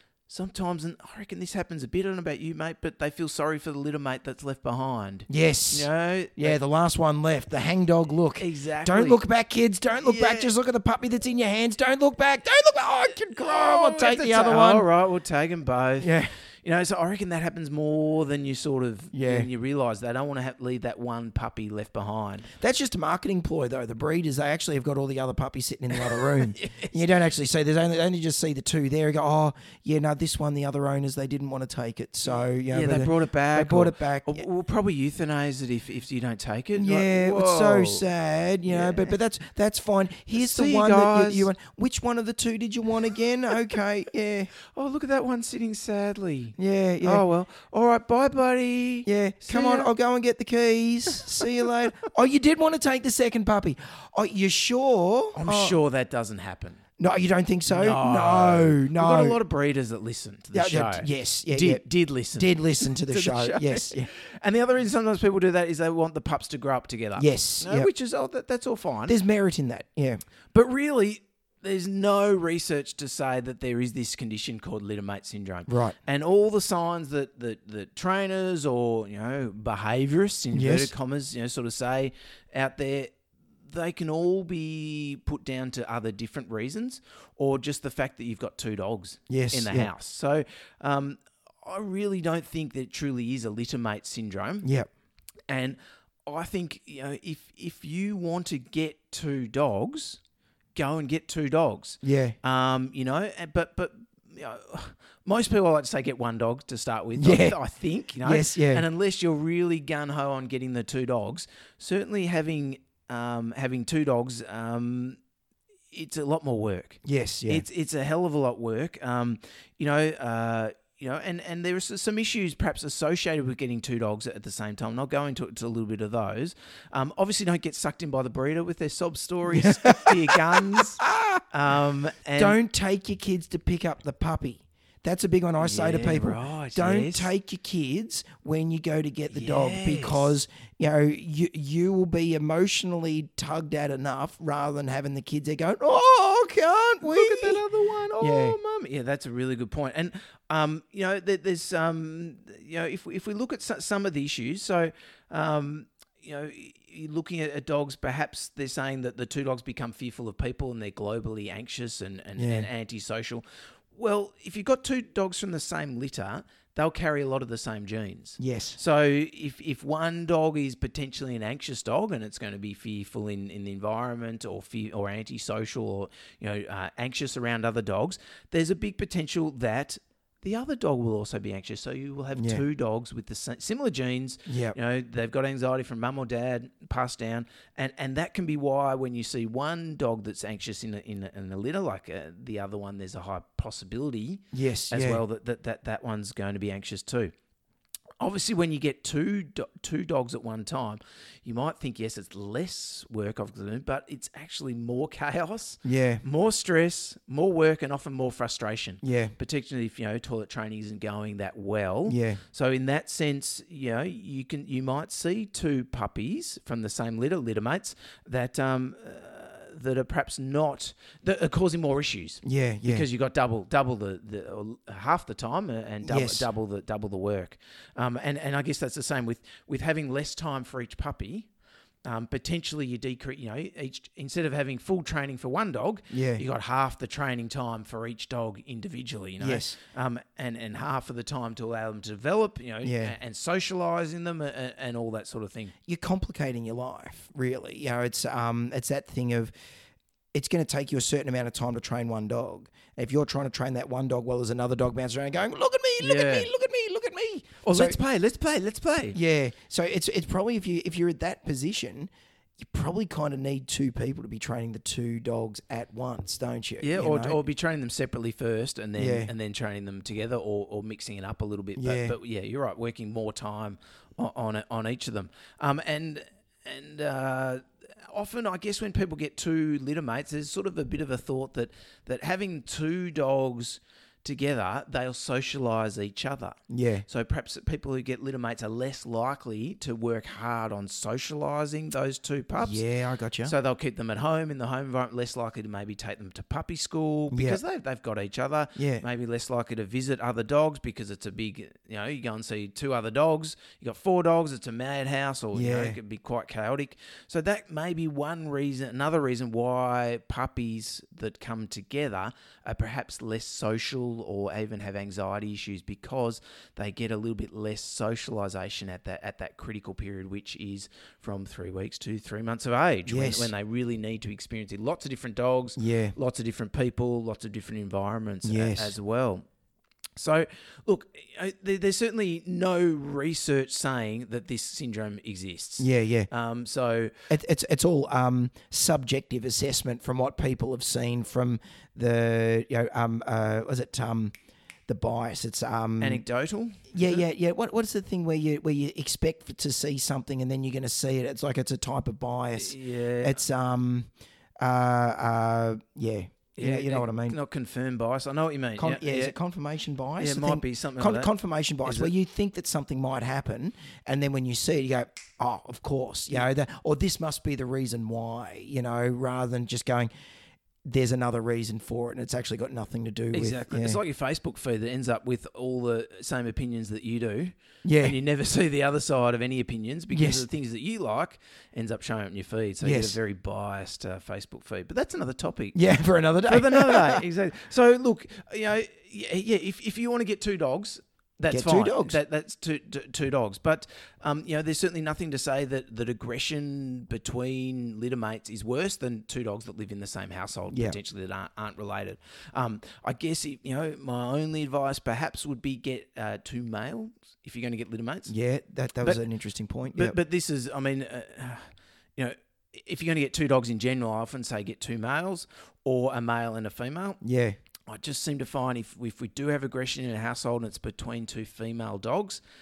Sometimes, and I reckon this happens a bit, I don't know about you, mate, but they feel sorry for the litter mate that's left behind. Yes. You know? Yeah, the last one left, the hangdog look. Exactly. Don't look back, kids. Don't look back. Yeah. Just look at the puppy that's in your hands. Don't look back. Don't look back. Oh, I can cry. I'll take the other All one. right, we'll take them both. Yeah. You know, so I reckon that happens more than you sort of, Yeah. than you realise. They don't want to have, leave that one puppy left behind. That's just a marketing ploy, though. The breeders, they actually have got all the other puppies sitting in the other room. You don't actually see. There's only they only just see the two there. You go, oh, yeah, no, this one, the other owners, they didn't want to take it. So you know, Yeah, but they brought it back. They brought or- it back. Or, We'll probably euthanize it if, if you don't take it. Like, Yeah, it's so whoa. sad, you know. But but that's that's fine. Here's See the you one that guys. you, you want. Which one of the two did you want again? okay, yeah, Oh, look at that one sitting sadly. yeah, yeah. Oh well. All right. Bye, buddy. Yeah, See come on, ya. I'll go and get the keys. See you later. Oh, you did want to take the second puppy. Oh, you sure? I'm Oh, sure that doesn't happen. No, you don't think so? We've no. got a lot of breeders that listen to the Yeah, show. yeah, yes, yeah, Did yeah. did listen. did listen to the, to the show. Yes, yeah. And the other reason sometimes people do that is they want the pups to grow up together. Yes, No, yep. Which is oh, that, that's all fine. There's merit in that. Yeah. But really, there's no research to say that there is this condition called littermate syndrome. Right. And all the signs that that, that trainers or, you know, behaviorists in Yes. inverted commas, you know, sort of say out there, they can all be put down to other different reasons or just the fact that you've got two dogs Yes, in the yeah. house. So um, I really don't think that it truly is a littermate syndrome. Yeah. And I think you know if if you want to get two dogs, go and get two dogs. Yeah. Um, you know, and- but but you know, most people like to say get one dog to start with. Yeah. I, I think you know. Yes, yeah. And unless you're really gun ho on getting the two dogs, certainly having um having two dogs um it's a lot more work. Yes. Yeah. It's it's a hell of a lot of work. Um, you know, uh, you know, and and there are s- some issues perhaps associated with getting two dogs at the same time. And I'll go into to a little bit of those. Um, obviously, don't get sucked in by the breeder with their sob stories, stick to your guns. Um, and Don't take your kids to pick up the puppy. That's a big one I say to Yeah, people. right, Don't yes. take your kids when you go to get the dog because you know you you will be emotionally tugged at enough rather than having the kids there going, Oh, can't we look at that other one. Yeah. Oh, mum. Yeah, that's a really good point. And um, you know, there, there's um, you know, if we- if we look at so- some of the issues, so um, you know, y- y- looking at, at dogs, perhaps they're saying that the two dogs become fearful of people and they're globally anxious and and, Yeah. and antisocial. Well, if you've got two dogs from the same litter, they'll carry a lot of the same genes. Yes. So if if one dog is potentially an anxious dog and it's going to be fearful in, in the environment or fear or antisocial or you know uh, anxious around other dogs, there's a big potential that the other dog will also be anxious. So you will have Yeah. two dogs with the sa- similar genes. Yep. You know they've got anxiety from mum or dad passed down, and and that can be why when you see one dog that's anxious in a, in a, in a litter like uh, the other one, there's a high possibility Yes. as yeah. well that, that that that one's going to be anxious too. Obviously, when you get two do- two dogs at one time, you might think yes, it's less work I've done, but it's actually more chaos, Yeah. more stress, more work, and often more frustration. Yeah. particularly if you know toilet training isn't going that well. Yeah. So in that sense, you know, you can you might see two puppies from the same litter litter mates that um uh, that are perhaps not that are causing more issues. Yeah, yeah. Because you got double double the, the or half the time uh, and double, Yes. double the double the work. Um and and I guess that's the same with with having less time for each puppy. Um, potentially you decrease, you know, each instead of having full training for one dog, Yeah. you got half the training time for each dog individually, you know, Yes. um, and and half of the time to allow them to develop, you know, Yeah. a- and socialize in them and, and all that sort of thing. you're complicating your life, really. You know, it's um, it's that thing of it's going to take you a certain amount of time to train one dog. If you're trying to train that one dog, well, there's another dog bouncing around going, "Look at me! Look Yeah. at me! Look at me! Look at me!" Or So- let's play, let's play, let's play. yeah. So it's it's probably if you if you're at that position, you probably kind of need two people to be training the two dogs at once, don't you? Yeah, You or, know? or be training them separately first, and then Yeah. and then training them together, or, or mixing it up a little bit. Yeah. But, but yeah, you're right. Working more time o- on it- on each of them, um, and and uh, often I guess when people get two litter mates, there's sort of a bit of a thought that that having two dogs together, they'll socialise each other. yeah, So perhaps people who get litter mates are less likely to work hard on socialising those two pups. yeah, I got you. So they'll keep them at home in the home environment, less likely to maybe take them to puppy school because they, they've got each other. Yeah. Maybe less likely to visit other dogs because it's a big, you know, you go and see two other dogs, you got four dogs, it's a madhouse or, you know, Yeah. it could be quite chaotic. So that may be one reason, another reason why puppies that come together are perhaps less social or even have anxiety issues because they get a little bit less socialization at that, at that critical period, which is from three weeks to three months of age when- Yes. when, they really need to experience it. Lots of different dogs, Yeah. lots of different people, lots of different environments a- Yes. as well. So, look, uh, there- there's certainly no research saying that this syndrome exists. yeah, yeah. Um, so, It, it's it's all um, subjective assessment from what people have seen from the you know um uh was it um the bias it's um anecdotal. yeah yeah yeah what what's the thing where you where you expect f- to see something and then you're going to see it it's like it's a type of bias Yeah. it's um uh uh yeah you know, you know what I mean Not confirmed bias. I know what you mean. Con- yeah, yeah, is yeah. it confirmation bias Yeah, it The might thing- be something con- like that. confirmation bias Is where it- you think that something might happen and then when you see it you go oh of course you know that, or this must be the reason why you know rather than just going there's another reason for it and it's actually got nothing to do Exactly. with It's like your Facebook feed that ends up with all the same opinions that you do. Yeah. And you never see the other side of any opinions because Yes. the things that you like ends up showing up in your feed. So you get Yes. a very biased uh, Facebook feed. But that's another topic. yeah for another day For another day. Exactly. So look, you know, yeah, yeah if, if you want to get two dogs, Get that's two fine. dogs. That, that's two, two, two dogs. But, um, you know, there's certainly nothing to say that, that aggression between litter mates is worse than two dogs that live in the same household, Yeah. potentially that aren't, aren't related. Um, I guess, if, you know, my only advice perhaps would be get uh, two males if you're going to get litter mates. yeah that that was But- an interesting point But yeah but this is, I mean, uh, you know, if you're going to get two dogs in general, I often say get two males or a male and a female. yeah I just seem to find if if we do have aggression in a household and it's between two female dogs,